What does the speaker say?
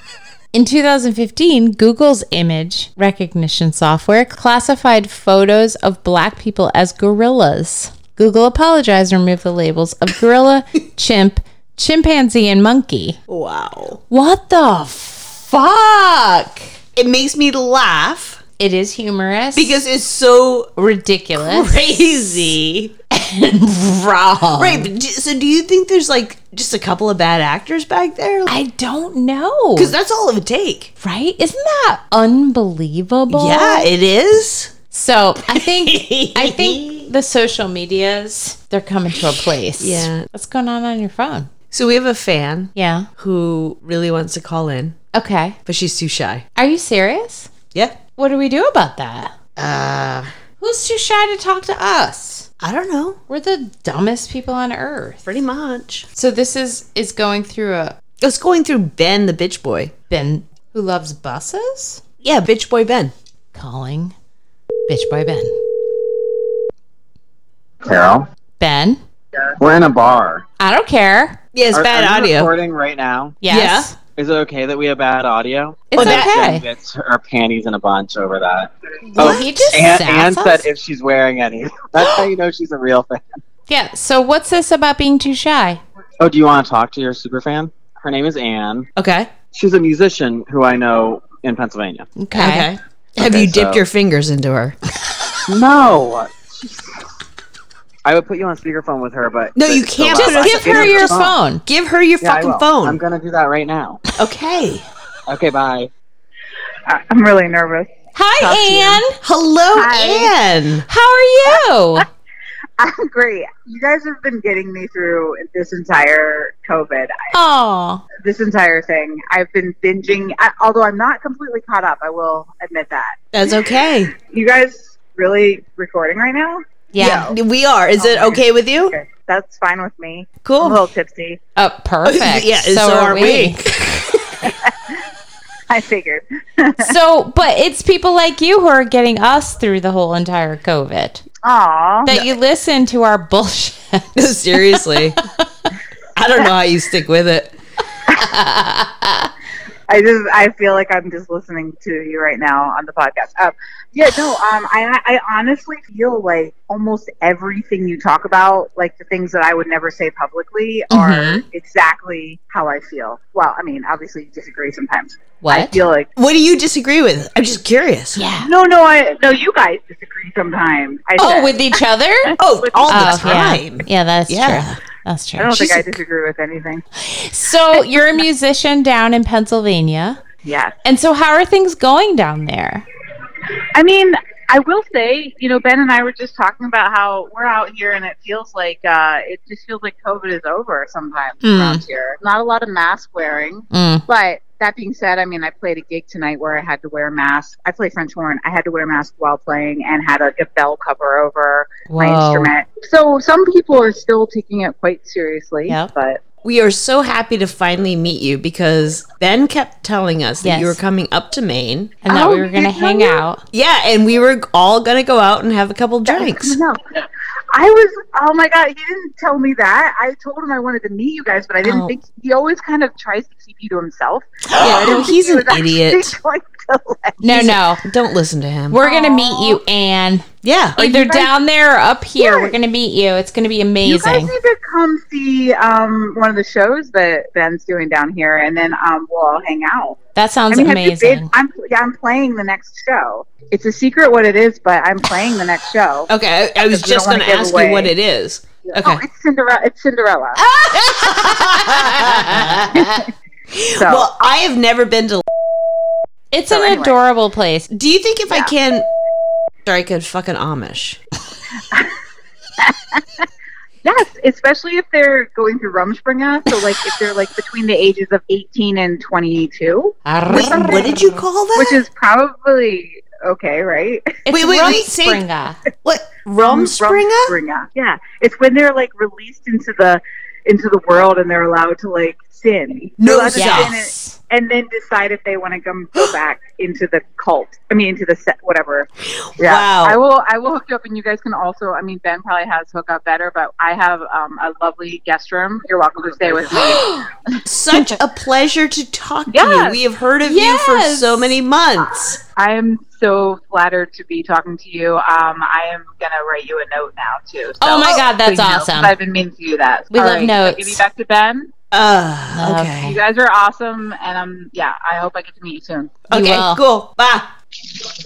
In 2015, Google's image recognition software classified photos of black people as gorillas. Google apologized and removed the labels of gorilla, chimp, chimpanzee, and monkey. Wow. What the fuck? It makes me laugh It is humorous because it's so ridiculous. crazy. Wrong. Right. But do, so do you think there's like just a couple of bad actors back there? Because I don't know. that's all it would take. Right? Isn't that unbelievable? Yeah, it is. So I think I think the social medias they're coming to a place. Yeah. What's going on on your phone? So we have a fan Yeah. who really wants to call in, Okay. but she's too shy. Are you serious? Yeah. What do we do about that? Uh, Who's too shy to talk to us? I don't know. We're the dumbest people on earth. Pretty much. So this is is going through a It's going through Ben the bitch boy. Ben who loves buses Yeah, bitch boy Ben. calling bitch boy Ben. Carol. Ben, We're in a bar. I don't care. Yeah, it's Are- bad are you audio. recording right now? Yes. Is it okay that we have bad audio? It's Jen okay. gets her panties in a bunch over that. Well, he just Anne, sass Anne said us? if she's wearing any. That's how you know she's a real fan. Yeah. So what's this about being too shy? Oh, do you want to talk to your super fan? Her name is Anne. Okay. She's a musician who I know in Pennsylvania. Okay. Okay. Have Okay, you dipped so- your fingers into her? No. I would put you on speakerphone with her, but No, but you it's can't so put loud. Just us- give her your phone. Give her your Yeah, I fucking will. phone. I'm gonna do that right now. okay. Okay, bye. I- I'm really nervous. Hi, Anne. Hello, Hi. Anne. How are you? I'm great. You guys have been getting me through this entire COVID, Oh, this entire thing. I've been binging, I, although I'm not completely caught up. I will admit that. That's okay. You guys really recording right now? yeah. we are. Is it okay with you? Okay, that's fine with me. I'm a Cool. little tipsy. Uh, perfect. yeah, so, are we. I figured. so, but it's people like you who are getting us through the whole entire COVID Aw, that you listen to our bullshit. Seriously. I don't know how you stick with it. I just I feel like I'm just listening to you right now on the podcast. Um, yeah, no, um, I I honestly feel like almost everything you talk about, like the things that I would never say publicly, are Mhm. exactly how I feel. Well, I mean, obviously you disagree sometimes. I What? feel like What do you disagree with? I'm just curious. Yeah. no, no, I no, you guys disagree sometimes. I Oh, said. with each other? Oh, all Oh, the time. Yeah, yeah that's Yeah. Oh. true. That's I true. don't think she's I a- disagree with anything. So, you're a musician down in Pennsylvania. Yes. And so, how are things going down there? I mean, I will say, you know, Ben and I were just talking about how we're out here and it feels like uh, it just feels like COVID is over sometimes Hmm. around here. Not a lot of mask wearing, Mm. but that being said, I mean, I played a gig tonight where I had to wear a mask. I play French horn. I had to wear a mask while playing and had like a bell cover over my Whoa. instrument. So some people are still taking it quite seriously, Yep. but We are so happy to finally meet you because Ben kept telling us that Yes. you were coming up to Maine. And that Oh, we were going to did I hang know? out. Yeah, and we were all going to go out and have a couple drinks. No. I was oh my god, he didn't tell me that. I told him I wanted to meet you guys, but I didn't Oh. think he always kind of tries to keep you to himself. Yeah, no, Oh, he's He an was actually idiot. going to let- No, He's- no. Don't listen to him. We're going to meet you, Anne. yeah. Either guys- down there or up here. Yeah. We're going to meet you. It's going to be You guys amazing. need to come see um, one of the shows that Ben's doing down here, and then um, we'll all hang out. that sounds I mean, Have you amazing. been, I'm yeah, I'm playing the next show. It's a secret what it is, but I'm playing the next show. Okay, I, I was Because we just don't going wanna to give ask away. you what it is. Oh, Okay. Oh, Oh, it's Cinderella. It's Cinderella. So well, I have never been to. it's So an anyway. adorable place. Do you think if I can, or I could fucking Amish? yes, especially if they're going through Rumspringa. So like if they're like between the ages of 18 and 22, Wait, what did you call that? which is probably okay, right? It's Wait, wait, wait, say- Rumspringa. what Rumspringa? Rumspringa. Yeah, it's when they're like released into the into the world and they're allowed to like sin. No, They're allowed to yeah. sin and- Yes. and then decide if they want to come go back into the cult. I mean, into the set, whatever. Yeah. Wow. I will. I will hook you up, and you guys can also. I mean, Ben probably has hook up better, but I have um, a lovely guest room. You're welcome to stay with me. Such a pleasure to talk to you. Yes. We have heard of you for Yes. so many months. I am so flattered to be talking to you. Um, I am gonna write you a note now too. So, Oh my God, that's so you know, 'cause awesome. I've been meaning to do that. We love so notes. give me back to Ben. Uh, You okay. guys are awesome, and um, yeah, I hope I get to meet you soon. You Okay, will. cool. Bye.